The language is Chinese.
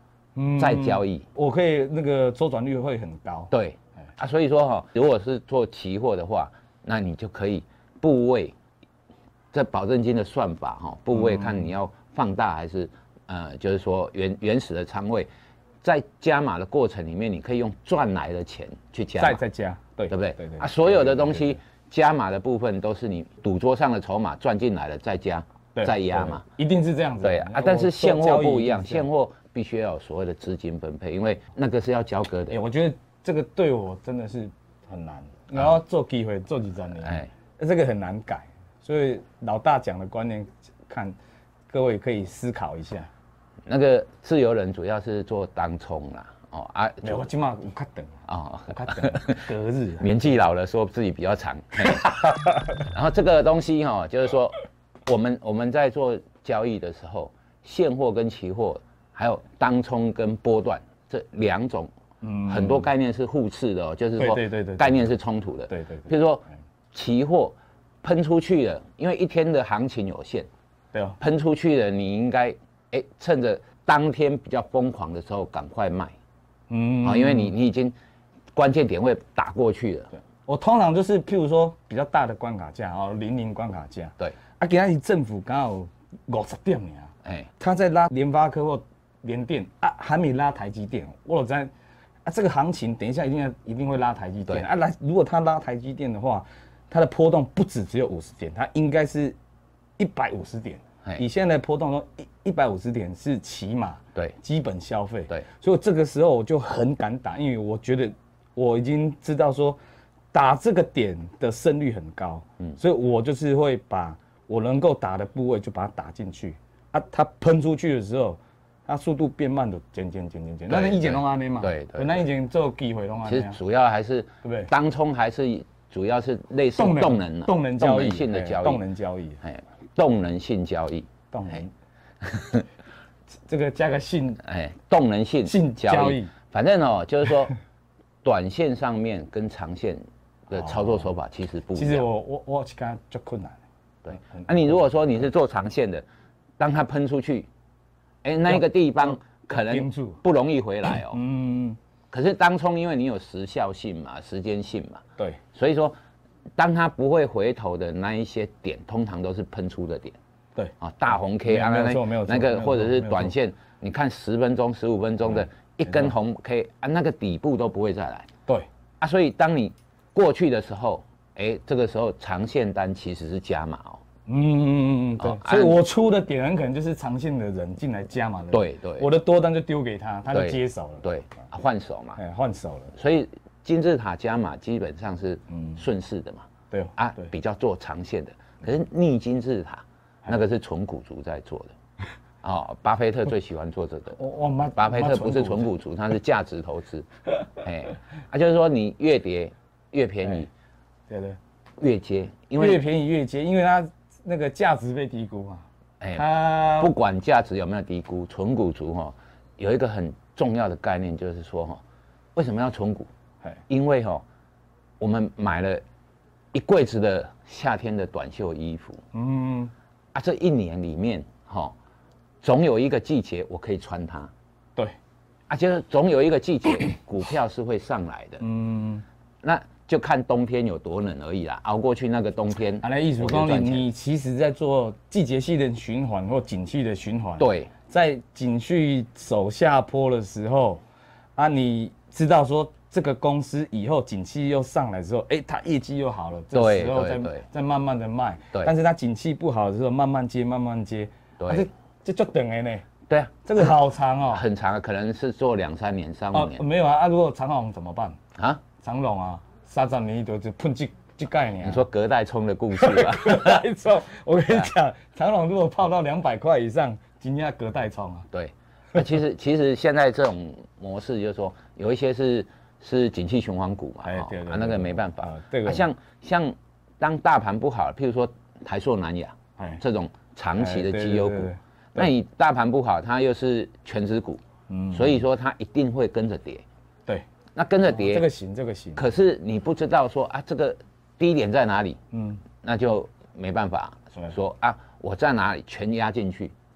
嗯再交易。我可以那个周转率会很高。对，啊，所以说哈、如果是做期货的话，那你就可以部位，这保证金的算法哈、部位看你要放大还是、呃，就是说原原始的仓位，在加码的过程里面，你可以用赚来的钱去加再码，再加，对对不对？对对啊，所有的东对对西加码的部分都是你赌桌上的筹码赚进来了再加对再压嘛。，对对一定是这样子。对啊，啊我但是现货不一样，做交易定是这现货必须要有所谓的资金分配，因为那个是要交割哎，的。我觉得这个对我真的是很难，然后做机会做几张年，嗯哎哎，这个很难改，所以老大讲的观念，看各位可以思考一下。那个自由人主要是做当冲啦，哦啊，没有，我今晚有较等，哦，有较 等，隔日啊。年纪老了说自己比较长。 嘿然后这个东西哈、就是说我们我们在做交易的时候，现货跟期货，还有当冲跟波段这两种，嗯很多概念是互斥的哦，就是说对对对对对概念是冲突的。对对对譬如说期货喷出去了，因为一天的行情有限，对哦，喷出去了，你应该哎趁着当天比较疯狂的时候赶快卖嗯啊，因为你你已经关键点位打过去了。我通常就是譬如说比较大的关卡价哦，零零关卡价，对，啊，给他政府刚好五十点尔，哎，他在拉联发科或联电啊，还没拉台积电，我在啊这个行情等一下一定要一定会拉台积对电啊，来如果他拉台积电的话，它的波动不止只有五十点，它应该是一百五十点嘿。以现在的波动中，一一百五十点是起码对基本消费。对，所以这个时候我就很敢打，因为我觉得我已经知道说打这个点的胜率很高，嗯，所以我就是会把我能够打的部位就把它打进去啊，它喷出去的时候。它速度变慢的，减减减减减，对那以前拢安尼嘛，对对对那以前做机会拢安其尼实啊，主要还是不对当冲还是主要是类似动能啊动能交易，性的对交易，动能交易，哎，动能性交易，动能， 这个加个性，哎，动能性性交易反正哦，就是 说短线上面跟长线的操作手法其实不一哦其样。实我我我去看就困难，对，啊很那、你如果说你是做长线的，当它喷出去，哎、那一个地方可能嗯盯住不容易回来哦。嗯，可是当冲，因为你有时效性嘛，时间性嘛，对，所以说，当它不会回头的那一些点，通常都是喷出的点对，啊，大红 K 没有啊，没有那错没有错那没有个错或者没是有错嗯短线，你看十分钟、十五分钟的一根红 K 啊，那个底部都不会再来对，啊。所以当你过去的时候，哎，这个时候长线单其实是加码哦。嗯嗯嗯嗯，对哦，所以按我出的点很可能就是长线的人进来加嘛，不对对嗯我的多单就丢给他，他就对接手了，，对，啊换手嘛。哎，换手了，所以金字塔加码基本上是嗯顺势的嘛，对啊啊，对，比较做长线的。可是逆金字塔那个是纯股族在做 的，哦，巴菲特最喜欢做这 个。我我妈巴菲特不是纯纯股族，他是价值投 资，哎，啊，就是说你越跌越便宜，对对，哎越接，因因为越为便宜越接，因为它那个价值被低估嘛，哎，它不管价值有没有低估，纯股族哈有一个很重要的概念，就是说哈，为什么要纯股？哎因为哈、我们买了一柜子的夏天的短袖衣服嗯，啊，这一年里面哈、总有一个季节我可以穿它对，啊，就是总有一个季节股票是会上来的，嗯，那就看冬天有多冷而已啦，熬过去那个冬天，啊，那意思我就说赚你钱你其实在做季节性的循环或景气的循环，对在景气走下坡的时候，啊，你知道说这个公司以后景气又上来之后，哎、它业绩又好了，这对时候对再对再慢慢的卖，对但是它景气不好的时候，慢慢接，慢慢接，对啊、这这就等哎呢，对啊，这个好长 哦，很长，啊可能是做两三年、三五哦年没有啊，啊，如果长虹怎么办？啊，长虹啊，三十年就就碰进就概念。你 说隔代冲的故事吧？代冲，我跟你讲，长隆如果泡到两百块以上，今天隔代冲啊。对，那其实其实现在这种模式就是说，有一些是是景气循环股嘛，哎哦对对啊，对那个对没办法啊。这个啊像像当大盘不好，譬如说台塑、南亚哎这种长期的绩优股哎对对对对对，那你大盘不好，它又是全指股，嗯，所以说它一定会跟着跌。对，那跟着哦这个跌，行，这个行。可是你不知道说啊，这个低点在哪里，嗯，那就没办法对说啊，我在哪里全压进去。